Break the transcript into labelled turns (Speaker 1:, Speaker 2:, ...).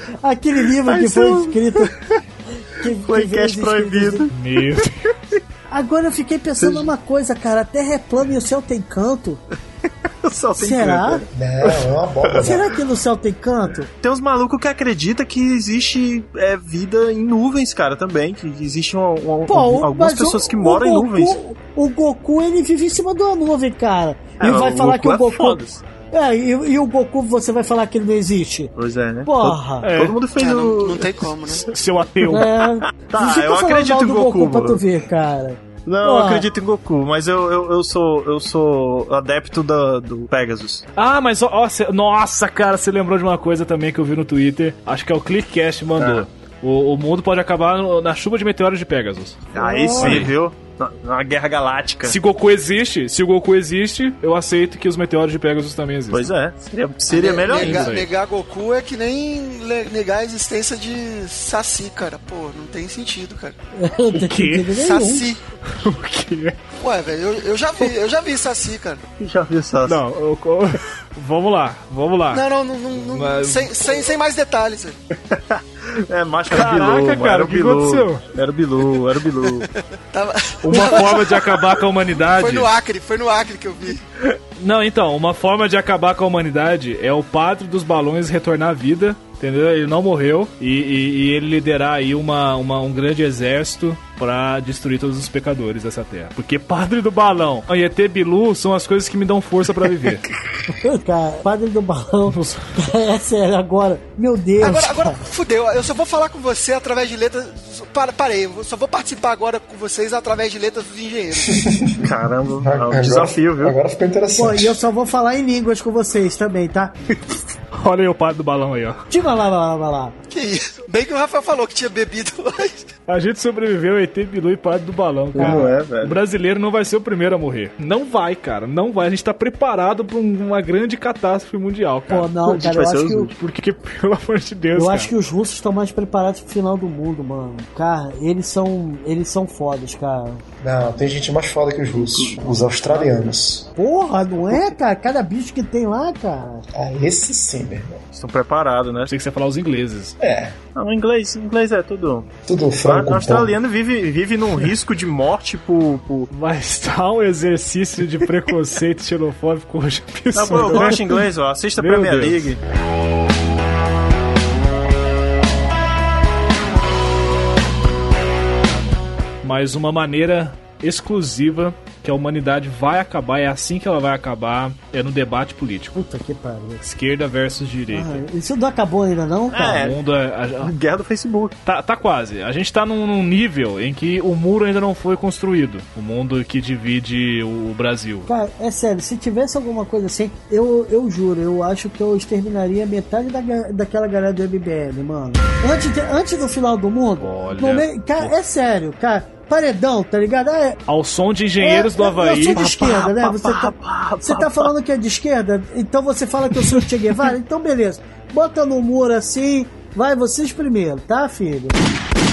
Speaker 1: Aquele livro que foi escrito. Que, que veio
Speaker 2: Playcast
Speaker 1: escrito-
Speaker 2: proibido.
Speaker 3: Meu Deus.
Speaker 1: Agora eu fiquei pensando numa coisa, cara. A terra é plana e o céu tem canto.
Speaker 2: Só tem
Speaker 1: Será?
Speaker 2: canto.
Speaker 4: Não, é uma bola.
Speaker 1: Será que no céu tem canto?
Speaker 2: Tem uns malucos que acreditam que existe é, vida em nuvens, cara, também. Que existem uma- uma-
Speaker 1: Pô,
Speaker 2: algumas
Speaker 1: mas
Speaker 2: pessoas
Speaker 1: o-
Speaker 2: que moram
Speaker 1: o
Speaker 2: em
Speaker 1: Goku-
Speaker 2: nuvens.
Speaker 1: O Goku, ele vive em cima de uma nuvem, cara. E
Speaker 2: É,
Speaker 1: vai
Speaker 2: o
Speaker 1: falar que o
Speaker 2: Goku é
Speaker 1: Goku.
Speaker 2: foda-se.
Speaker 1: É, e, e o Goku, você vai falar que ele não existe?
Speaker 2: Pois é, né?
Speaker 1: Porra.
Speaker 2: Todo, todo mundo fez
Speaker 5: É,
Speaker 2: o.
Speaker 5: não, não tem como, né?
Speaker 3: Seu ateu.
Speaker 1: É,
Speaker 2: Tá,
Speaker 1: Não sei
Speaker 2: eu
Speaker 1: pra falar
Speaker 2: acredito
Speaker 1: mal
Speaker 2: em
Speaker 1: do
Speaker 2: Goku,
Speaker 1: pra tu
Speaker 2: Bruno.
Speaker 1: ver, cara.
Speaker 2: Não, eu
Speaker 1: Porra.
Speaker 2: acredito em Goku, mas eu, eu, eu sou eu sou adepto da, do Pegasus.
Speaker 3: Ah, mas ó, ó, cê- nossa, cara, você lembrou de uma coisa também que eu vi no Twitter. Acho que é o Clickcast mandou.
Speaker 5: Ah.
Speaker 3: O, o mundo pode acabar no- na chuva de meteoros de Pegasus.
Speaker 2: Aí sim, viu? Na, na Guerra
Speaker 5: É.
Speaker 2: Galáctica.
Speaker 3: Se Goku existe, se o Goku existe, eu aceito que os meteoros de Pegasus também existem.
Speaker 2: Pois é, seria, seria melhor ainda.
Speaker 5: negar,
Speaker 3: ainda,
Speaker 5: negar Goku é que nem le- negar a existência de Saci, cara. Pô, não tem sentido, cara.
Speaker 1: Eu não tenho
Speaker 3: quê?
Speaker 1: sentido nenhum.
Speaker 5: Saci.
Speaker 3: O quê?
Speaker 5: Ué, velho, eu, eu já vi, eu já vi Saci, cara.
Speaker 2: Já viu só.
Speaker 3: Não, eu- eu- vamos lá, vamos lá.
Speaker 5: Não, não, não, não- não-
Speaker 3: Mas-
Speaker 5: sem, sem, sem mais detalhes, velho.
Speaker 2: É, macho era
Speaker 3: Caraca,
Speaker 2: Bilu, mano,
Speaker 3: cara,
Speaker 2: era
Speaker 3: o que
Speaker 2: Bilu.
Speaker 3: aconteceu?
Speaker 2: Era o Bilu, era o Bilu.
Speaker 5: Tava-
Speaker 3: Uma forma de acabar com a humanidade.
Speaker 5: Foi no Acre, foi no Acre que eu vi.
Speaker 3: Não, então, uma forma de acabar com a humanidade é o padre dos balões retornar à vida, entendeu? Ele não morreu e, e- e ele liderar aí uma, uma- um grande exército pra destruir todos os pecadores dessa terra. Porque padre do balão e ET Bilu são as coisas que me dão força pra viver.
Speaker 1: Cara, padre do balão. É sério, agora. Meu Deus.
Speaker 5: Agora, agora,
Speaker 1: cara.
Speaker 5: fudeu, eu só vou falar com você através de letras. Para, parei, eu só vou participar agora com vocês através de letras dos engenheiros.
Speaker 2: Caramba, é um
Speaker 4: Agora-
Speaker 2: desafio, viu?
Speaker 4: Agora ficou
Speaker 1: Pô, e
Speaker 4: interessante.
Speaker 1: eu só vou falar em línguas com vocês também, tá?
Speaker 3: Olha aí o padre do balão aí, ó.
Speaker 1: Diga lá, lá, lá, lá, lá.
Speaker 5: que isso? Bem que o Rafael falou que tinha bebido antes.
Speaker 3: A gente sobreviveu a ET Bilu e padre do balão, cara.
Speaker 2: Não é, velho.
Speaker 3: O brasileiro não vai ser o primeiro a morrer. Não vai, cara, não vai. A gente tá preparado pra um- uma grande catástrofe mundial, cara.
Speaker 1: Pô, não,
Speaker 2: gente
Speaker 1: cara,
Speaker 2: vai
Speaker 1: eu
Speaker 2: ser
Speaker 1: acho
Speaker 2: os
Speaker 1: que o,
Speaker 2: últimos.
Speaker 3: Porque, pelo amor de Deus,
Speaker 1: Eu
Speaker 3: cara.
Speaker 1: acho que os russos estão mais preparados pro final do mundo, mano. Cara, eles são, eles são fodas, cara.
Speaker 4: Não, tem gente mais foda que os russos. Os australianos.
Speaker 1: Porra, não é, cara? Cada bicho que tem lá, cara.
Speaker 4: Ah, esse sim, meu irmão.
Speaker 2: Estão preparados, né?
Speaker 3: Pensei que você ia falar os ingleses.
Speaker 4: É,
Speaker 2: Não, o inglês, o inglês é tudo.
Speaker 4: tudo
Speaker 2: O
Speaker 4: franco.
Speaker 2: australiano vive, vive num risco de morte por. por...
Speaker 3: Vai estar um exercício de preconceito xenofóbico hoje.
Speaker 1: Tá
Speaker 3: né?
Speaker 2: Não, pô, eu gosto de inglês, ó. Assista a
Speaker 3: Meu
Speaker 2: Premier
Speaker 3: Deus.
Speaker 2: League.
Speaker 3: Mas uma maneira exclusiva que a humanidade vai acabar, é assim que ela vai acabar, é no debate político.
Speaker 1: Puta que pariu.
Speaker 3: Esquerda versus direita.
Speaker 1: Ah, isso não acabou ainda, não, cara?
Speaker 3: O
Speaker 2: É,
Speaker 3: mundo é- a- a-
Speaker 2: guerra do Facebook.
Speaker 3: tá, tá quase. A gente tá num, num nível em que o muro ainda não foi construído. O mundo que divide o, o Brasil.
Speaker 1: Cara, é sério, se tivesse alguma coisa assim, eu, eu juro, eu acho que eu exterminaria metade da, ga- daquela galera do MBL, mano. Antes, de- antes do final do mundo.
Speaker 3: Olha.
Speaker 1: no meio- cara, é sério, cara. Paredão, tá ligado? Ah, é-
Speaker 3: Ao som de engenheiros
Speaker 1: É,
Speaker 3: do
Speaker 1: eu- Eu
Speaker 3: Havaí.
Speaker 1: sou de esquerda, né? Você tá, você tá falando que é de esquerda? Então você fala que eu sou o Che Guevara? Então beleza. Bota no muro assim. Vai vocês primeiro, tá, filho?